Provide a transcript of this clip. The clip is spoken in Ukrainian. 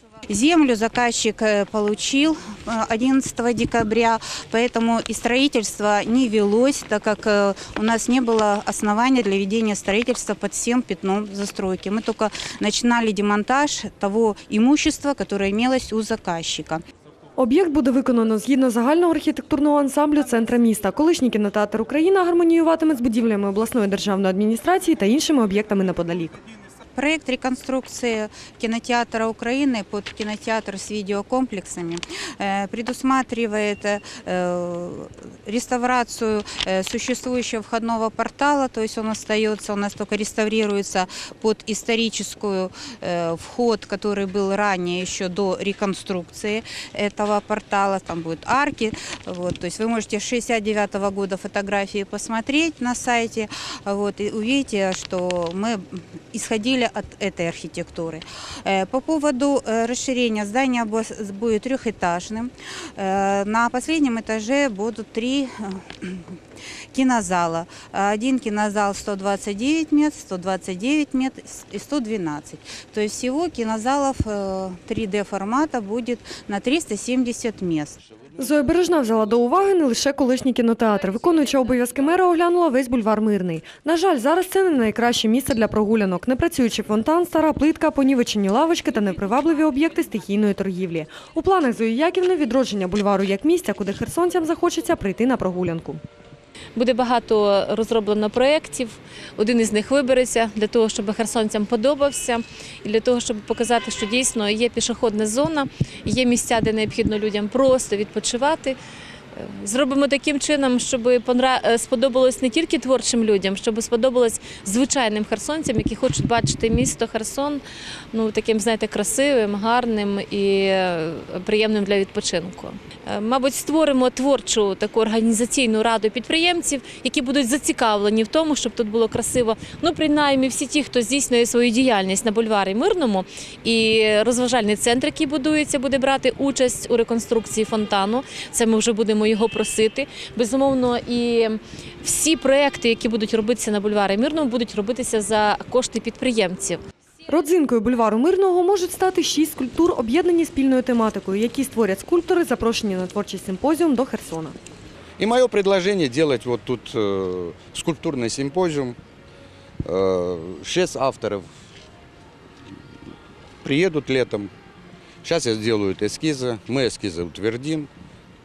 Землю заказчик э, получил э, 11 декабря, поэтому и строительство не велось, так как э, у нас не было основания для ведения строительства под всем пятном застройки. Мы только начинали демонтаж того имущества, которое имелось у заказчика. Об'єкт буде виконано згідно загального архітектурного ансамблю центра міста. Колишній кінотеатр Україна гармоніюватиме з будівлями обласної державної адміністрації та іншими об'єктами неподалік. Проект реконструкции кинотеатра Украины под кинотеатр с видеокомплексами э, предусматривает э, реставрацию э, существующего входного портала, то есть он остается, у нас только реставрируется под историческую вход, который был ранее еще до реконструкции этого портала, там будут арки, вот, то есть вы можете с 69 года фотографии посмотреть на сайте, вот, и увидите, что мы исходили уже от этой архитектуры. Э, по поводу э, расширения здания будет трехэтажным. Э, на последнем этаже будут три кинозала. Один кинозал 129 метров, 129 метров и 112. То есть всего кинозалов 3D формата будет на 370 мест. Зоя Бережна взяла до уваги не лише колишній кінотеатр. Виконуюча обов'язки мера оглянула весь бульвар Мирний. На жаль, зараз це не найкраще місце для прогулянок. Непрацюючий фонтан, стара плитка, понівечені лавочки та непривабливі об'єкти стихійної торгівлі. У планах Зої Яківни відродження бульвару як місця, куди херсонцям захочеться прийти на прогулянку. Буде багато розроблено проєктів. Один із них вибереться для того, щоб херсонцям подобався, і для того, щоб показати, що дійсно є пішохідна зона, є місця, де необхідно людям просто відпочивати. Зробимо таким чином, щоб е, сподобалось не тільки творчим людям, щоб сподобалось звичайним херсонцям, які хочуть бачити місто Херсон ну таким, знаєте, красивим, гарним і е, приємним для відпочинку. Е, Мабуть, створимо творчу таку організаційну раду підприємців, які будуть зацікавлені в тому, щоб тут було красиво. Ну, принаймні, всі ті, хто здійснює свою діяльність на бульварі Мирному, і розважальний центр, який будується, буде брати участь у реконструкції фонтану. Це ми вже будемо його просити. Безумовно, і всі проекти, які будуть робитися на бульварі мирному, будуть робитися за кошти підприємців. Родзинкою бульвару мирного можуть стати шість скульптур, об'єднані спільною тематикою, які створять скульптори, запрошені на творчий симпозіум до Херсона. И мое предложение делать тут е, скульптурний симпозіум. симпозиум. Э, шесть авторов приедут летом. Сейчас я сделаю эскизы, мы эскизы утвердим.